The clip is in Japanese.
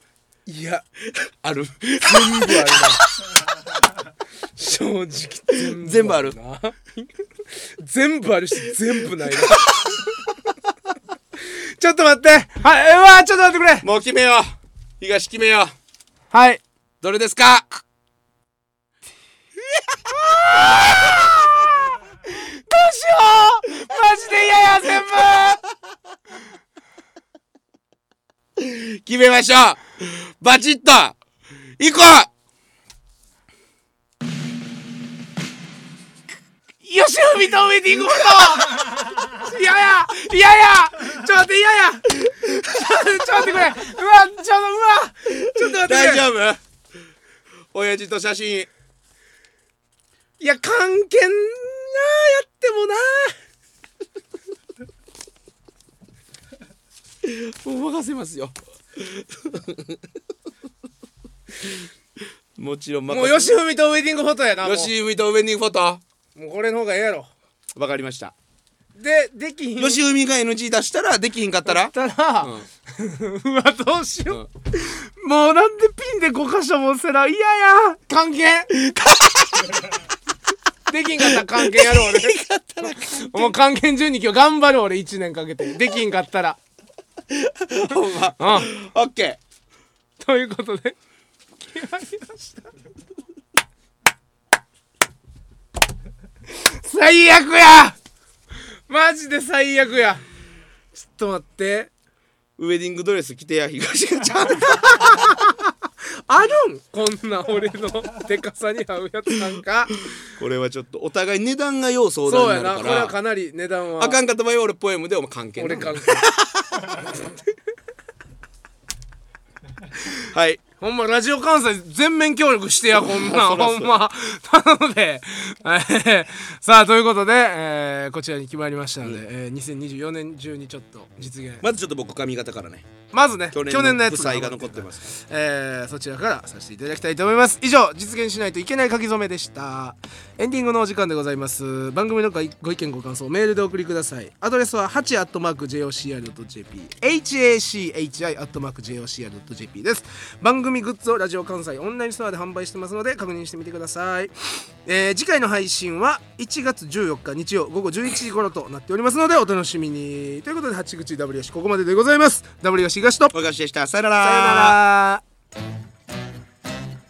れいやある 全部あるな正直全部あるな全部あるし全部ないなちょっと待ってはいうわちょっと待ってくれもう決めよう東決めようはいどれですかどうしようマジで嫌や全部決めましょうバチッと行こ吉文とウェディングフォトいややいややちょっと待っていややちょっとちょっと待ってくれうわちょっとうわちょっと待っう大てくれ丈夫親父と写真いや関係なやってもなもう任せますよ もちろん任もう吉文とウェディングフォトやなもようし海とウェディングフォトもうこれの方がええやろわかりました。でできひんよし海が NG 出したらできひんかったらたら、うわど うしよう、もうなんでピンで5箇所もせな嫌や関係できんかったら関係やろう俺もう関係12キロ頑張る俺1年かけてできんかったらほんまうんオッケということで決まりました最悪やマジで最悪やちょっと待ってーウェディングドレス着てや東がち ゃんとあるんこんな俺のでかさに合うやつなんかこれはちょっとお互い値段が要相そう談やになるなこかれはらかなり値段はあかんかった場合は俺ポエムでお前関係な俺関係はいほんまラジオ関西全面協 力してやこんなんそらそほうんまなので、えーさあということで、えーこちらに決まりましたので、えー2024年中にちょっと実現ままずちょっと僕髪型からねずね去去年年ののや負つ債が残ってますえーそちらからさせていただきたいと思います以上実現しないといけない書き初めでしたエンディングのお時間でございます番組のごご意見ご感想メールでお送りくださいアドレスは 8-jocr.jp hachi-jocr.jp です番組グッズをラジオ関西オンラインストアで販売してますので確認してみてください、えー次回の配信は1月14日日曜午後11時頃となっておりますのでお楽しみにということで八口 W よしここまででございます W よし東とさよお菓子でしたさよならなら